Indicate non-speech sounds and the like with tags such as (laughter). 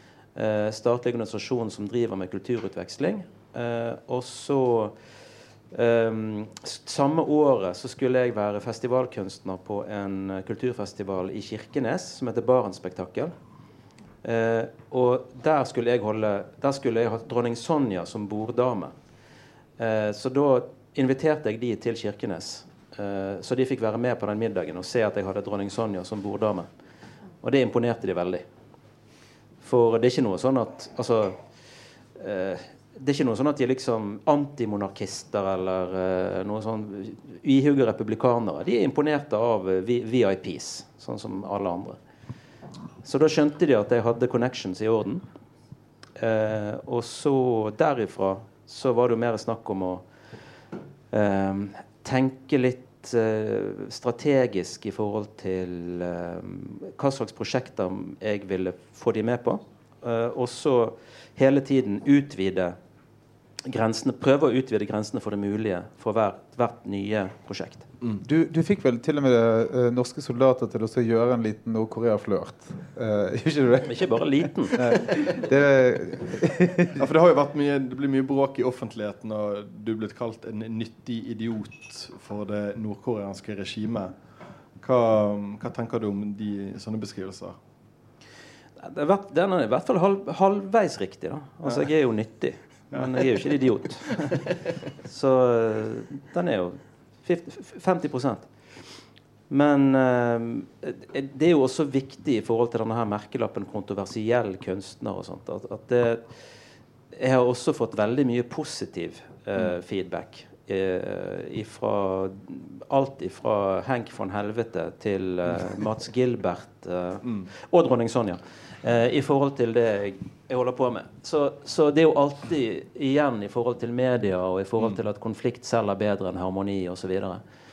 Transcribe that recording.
Eh, statlig organisasjon som driver med kulturutveksling. Eh, og så S- samme året så skulle jeg være festivalkunstner på en eh, kulturfestival i Kirkenes som heter Barentsspektakkel. Uh, og der skulle jeg holde Der skulle jeg ha dronning Sonja som borddame. Uh, så da inviterte jeg de til Kirkenes. Uh, så de fikk være med på den middagen og se at jeg hadde dronning Sonja som borddame. Og det imponerte de veldig. For det er ikke noe sånn at Altså eh, det er ikke noe sånn at de er liksom antimonarkister eller uh, noe sånn ihuga republikanere. De er imponerte av eh, VIPs, sånn som alle andre. Så da skjønte de at jeg hadde connections i orden. Uh, og så derifra så var det jo mer snakk om å uh, tenke litt strategisk i forhold til hva slags prosjekter jeg ville få de med på. Uh, og så hele tiden utvide grensene, prøve å utvide grensene for det mulige for hvert, hvert nye prosjekt. Du, du fikk vel til og med uh, norske soldater til å gjøre en liten Nord-Korea-flørt. Uh, (laughs) ikke det? Ikke bare liten. det (laughs) Ja, for det har jo vært mye, det blir mye bråk i offentligheten, og du er blitt kalt en nyttig idiot for det nordkoreanske regimet. Hva, hva tenker du om de sånne beskrivelser? Det har vært, den er i hvert fall halv, halvveis riktig. da. Altså, Jeg er jo nyttig, men jeg er jo ikke en idiot. (laughs) Så eh, den er jo 50, 50 Men eh, det er jo også viktig i forhold til denne her merkelappen 'kontroversiell kunstner' og sånt, at, at det, jeg har også fått veldig mye positiv eh, feedback. Eh, ifra, alt ifra Henk von Helvete til eh, (laughs) Mats Gilbert eh, og dronning Sonja. Eh, I forhold til det jeg, jeg holder på med. Så, så det er jo alltid igjen i forhold til media og i forhold til at konflikt selger bedre enn harmoni osv. Så, videre,